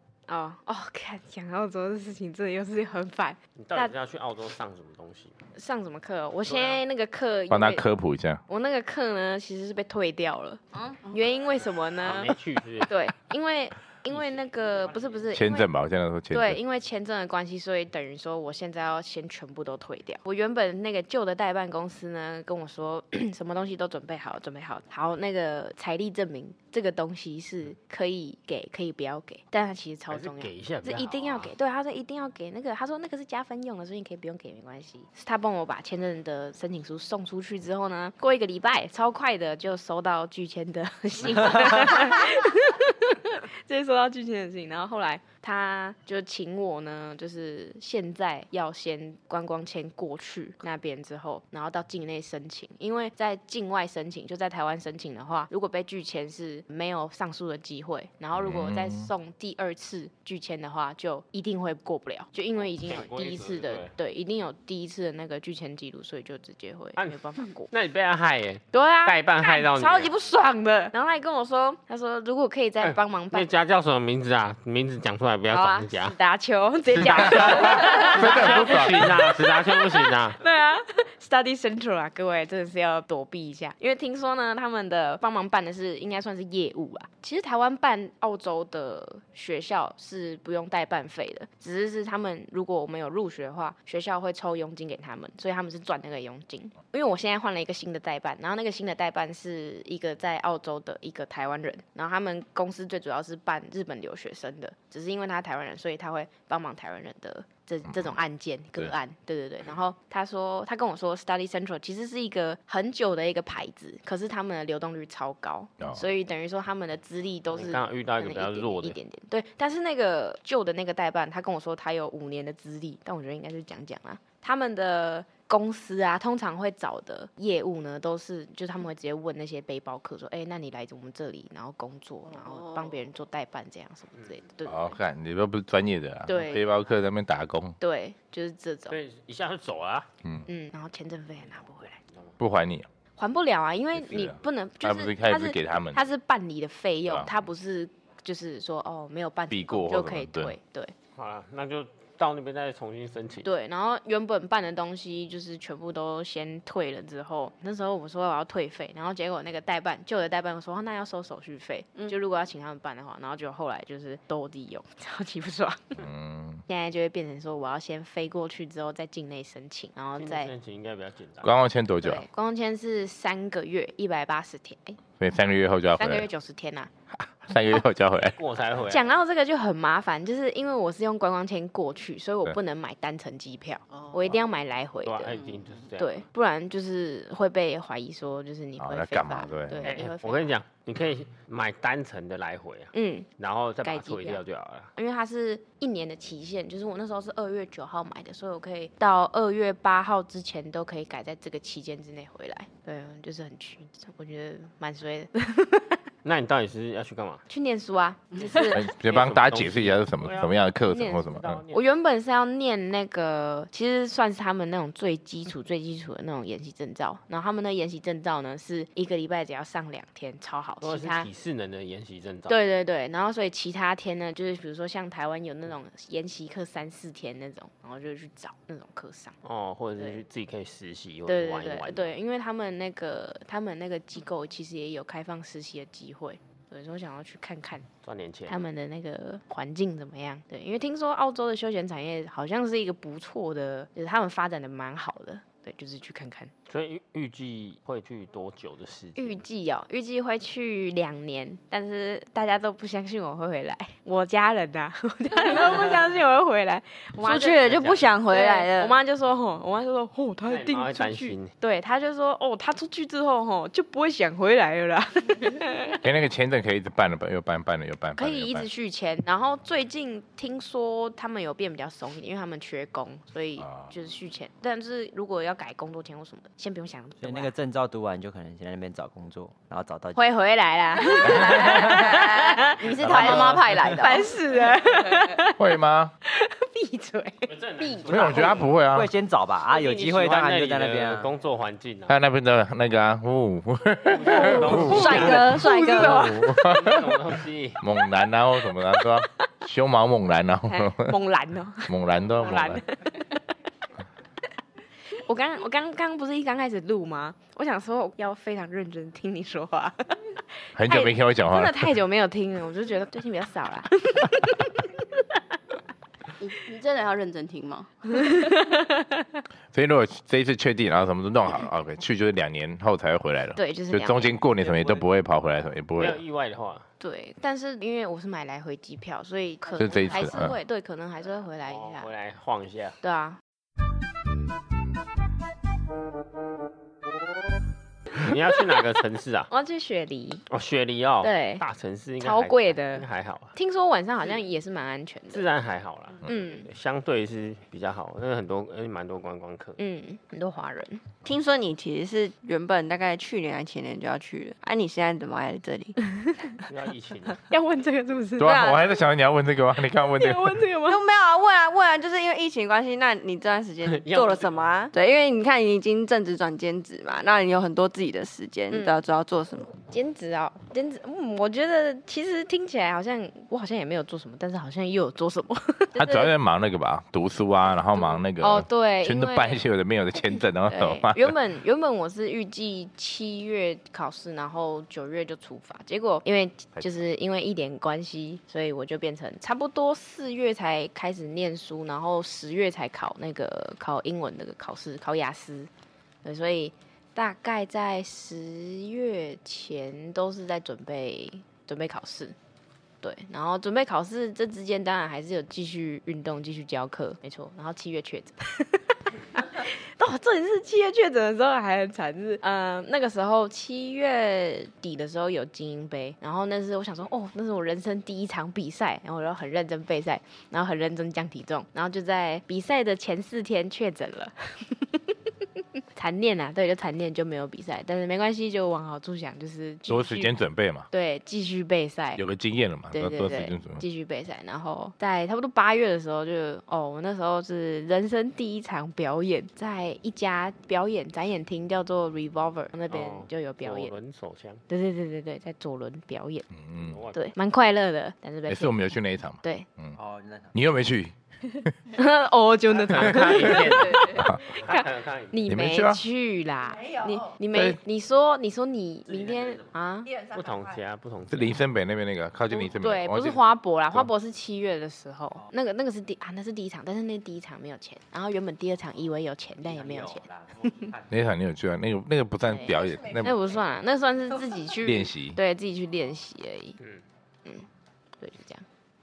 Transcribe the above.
哦哦，看讲澳洲的事情，真的又是很烦。你到底是要去澳洲上什么东西？上什么课？啊哦我现在那个课因帮他为科普一下，我那个课呢，其实是被退掉了。嗯原因为什么啊呢没？去 是不是？对，因为因为那个不是不是签因为证吧，我现在说签 对，证。因为签证的关系，所以等于说我现在要先全部都退掉。我原本那个旧的代办公司呢，跟我说 什么东西都准备好，准备好，好那个财力证明这个东西是可以给，可以不要给，但它其实超还是重要。给一下，这一定啊要给，。对，他说一定要给那个，他说那个是加分用的，所以你可以不用给，没关系。是他帮我把签证的申请书送出去之后呢，过一个礼拜，超快的就收到拒签的 信，直接收到拒签的信。然后后来他就请我呢，就是现在要先观光签过去那边之后，然后到境内申请，因为在境外申请，就在台湾申请的话，如果被拒签是没有上诉的机会，然后如果再嗯送第二次拒签的话，就一定会过不了，就因为已经潜有规第一则次的对对，一定有第一次的那个拒签记录，所以就直接会啊没有办法过。那你被他害耶，对啊，代办害到你了，超级不爽的。然后他还跟我说，他说如果可以再哎帮忙那办，家叫什么名字啊？名字讲出来，不要好找啊，人史家。达丘 直接讲， 真的不行啊，史达轩不行啊。对啊，Study Central 啊，各位真的是要躲避一下，因为听说呢，他们的帮忙办的是应该算是业务啊。其实台湾办澳洲的学校是不用代办费的，只是是他们如果我们有入学的话，学校会抽佣金给他们，所以他们是赚那个佣金。因为我现在换了一个新的代办，然后那个新的代办是一个在澳洲的一个台湾人，然后他们公司最主要是办日本留学生的，只是因为他台湾人，所以他会帮忙台湾人的这这种案件对个案。对对对。然后他说，他跟我说，Study Central 其实是一个很久的一个牌子，可是他们的流动率超高，哦所以等于说他们的资历都你是刚好遇到一可个能比较点弱一的，点点。对，但是那个旧的那个代办，他跟我说他有五年的资历，但我觉得应该是讲讲啦。他们的公司啊，通常会找的业务呢，都是就是他们会直接问那些背包客说，哎、那你来我们这里，然后工作，然后帮别人做代办，这样什么之类的。对嗯好看，你又不是专业的啊，对背包客在那边打工对，就是这种所。以一下就走了啊。嗯，然后签证费还拿不回来，不还你，还不了啊，因为也是你啊不能他就不是是他也他不是是给他们，他是办理的费对用啊，他不是就是说哦没有办避成功过或就什可么以对退，对。好了，那就到那边再重新申请。对，然后原本办的东西就是全部都先退了之后，那时候我说我要退费，然后结果那个代办旧的代办说、哦那要收手续费，就如果要请他们办的话，然后就后来就是都我自己用， 超级不爽。嗯，现在就会变成说我要先飞过去之后在境内申请，然后现在啊再。申请应该比较简单。观光签多久啊？，对观光签是三个月，一百八十天，哎、所以三个月后就啊要回三个来月了，九十天呐、三个月后就要回来。过才回啊来，讲到这个就很麻烦，就是因为我是用观光签过去，所以我不能买单程机票，哦我一定要买来回对的啊，。一定就是这样。对，不然就是会被怀疑说，就是你哦会在非干嘛法对对，哎，你会哎非我跟你法讲，你可以买单程的来回啊，嗯，然后再把它改机退票掉就好了。因为它是一年的期限，就是我那时候是二月九号买的，所以我可以到二月八号之前都可以改在这个期间之内回来。对，就是很屈，我觉得蛮衰的。 那你到底是要去干嘛？去念书啊， 就是 哎就帮大家解释一下是什么对啊什么样的课程念或什么。知道嗯念我原本是要念那个，其实算是他们那种最基础、最基础的那种研习证照。然后他们的研习证照呢，是一个礼拜只要上两天，超好。如果其是他体适能的研习证照，对对对，然后所以其他天呢，就是比如说像台湾有那种研习课三四天那种，然后就去找那种课上。哦，或者是对去自己可以实习或对者对玩一对玩。对，因为他们那个他们那个机构其实也有开放实习的机会，所以说想要去看看赚点钱他。们的那个环境怎么样。对，因为听说澳洲的休闲产业好像是一个不错的，就是他们发展的蛮好的。对，就是去看看。所以预预计会去多久的时间？预计哦，预计会去两年，但是大家都不相信我会回来，我家人呐、 我家人都不相信我会回来，我妈出就去了就不想回来对了。我妈就说：“吼，我妈就说：‘吼，她那一你定妈会出担去。’心对，她就说：‘哦，她出去之后，吼就不会想回来了啦。哎，那个签证可以一直办了吧？又办，办了又办，’可办了以又一办直续签。然后最近听说他们有变比较松一点，因为他们缺工，所以啊就是续签。但是如果要改工作签或什么的，先不用想那么所多以啦。那个证照读完，就可能先在那边找工作，然后找到会回来啦， 你是他妈妈派来的哦、 烦死 了！会吗？闭 嘴。没有，我觉得他不会啊会。先找吧啊，有机会当然就在那边啊。工作环境啊，他那边的那个啊，呜，帅哥，帅哥，什么东西？猛男啊或什么的，说胸毛猛男啊，哎 猛男哦、 猛男都要猛猛男男。我刚我刚刚不是一刚开始录吗？我想说我要非常认真听你说话， 很久没听我讲话啊哎真的了，太久没有听了，我就觉得最近比较少啦。你你真的要认真听 吗？所以如果这一次确定，然后什么都弄好了，OK，去就是两年后才会回来了。对，就是就这样中。间过年什么也都不会跑回来，什么也不没会有。意外的话，对，但是因为我是买来回机票，所以可就这一能次还是嗯会、对，可能还是会回来一哦下。回来晃一下。对啊，你要去哪个城市啊？我要去雪梨，哦，雪梨哦，对大城市应该超还贵的应该还好啊，听说晚上好像也是蛮安全自的。然还好啦，嗯相对是比较好，因为很多，因为蛮多观光客。嗯，很多华人。听说你其实是原本大概去年还前年就要去了，啊，你现在怎么还在这里？因为疫情啊， 要问这个是不是？对啊，啊我还在想着你要问这个吗？你刚刚问这 要个，问这 个吗？都没有啊，问啊问啊，就是因为疫情关系，那你这段时 间要做了什么啊？ 对，因为你看你已经正职转兼职嘛，那你有很多自己的时间，嗯你知道知道做什么。 兼职哦，兼职。嗯，我觉得其实听起来好像我好像也没有做什么，但是好像又有做什么。他主要在忙那个吧，读书啊，然后忙那 哦，个，对，全因都为办一些有的没有的签证，然后什么 对嘛，。原本原本我是预计七月考试，然后九月就出发，结果因为就是因为一点关系，所以我就变成差不多四月才开始念书，然后十月才考那个考英文那个考试，考雅思。对，所以大概在十月前都是在准备准备考试。对，然后准备考试这之间，当然还是有继续运动、继续教课，没错。然后七月确诊。 哦，这里是七月确诊的时候还很惨，就是嗯、呃，那个时候七月底的时候有精英杯，然后那是我想说，哦，那是我人生第一场比赛，然后我就很认真备赛，然后很认真降体重，然后就在比赛的前四天确诊了。 残念啊，对，就残念就没有比赛，但是没关系，就往好处想，就是继续多时间准备嘛，对，继续备赛，有个经验了嘛，对啊多对多时间对准，备。继续备赛，然后在差不多八月的时候就，哦，我那时候是人生第一场表演，在一家表演展演厅叫做 Revolver 那边哦就有表演，轮手枪，对对对对对，在左轮表演，嗯，哇对，蛮快乐的，但是被也是我们有去那一场嘛，对， 哦，那场你又没去，哦，就 那场，看影片，看看看影片，你你没没去啊去啦，没有你你没对，你说你说你明天啊，一人三不百同块。家不同是家，林森北那边那个靠近林森北，对，我不忘记是花博啦，对啊花博是七月的时候，那个那个是第啊，那是第一场，但是那第一场没有钱，然后原本第二场以为有钱，但也没有钱。啦。我看那一场你有去啊？那个那个不算对表演，那那不算啊，那算是自己去练，习。对自己去练习而已。嗯对，就这样。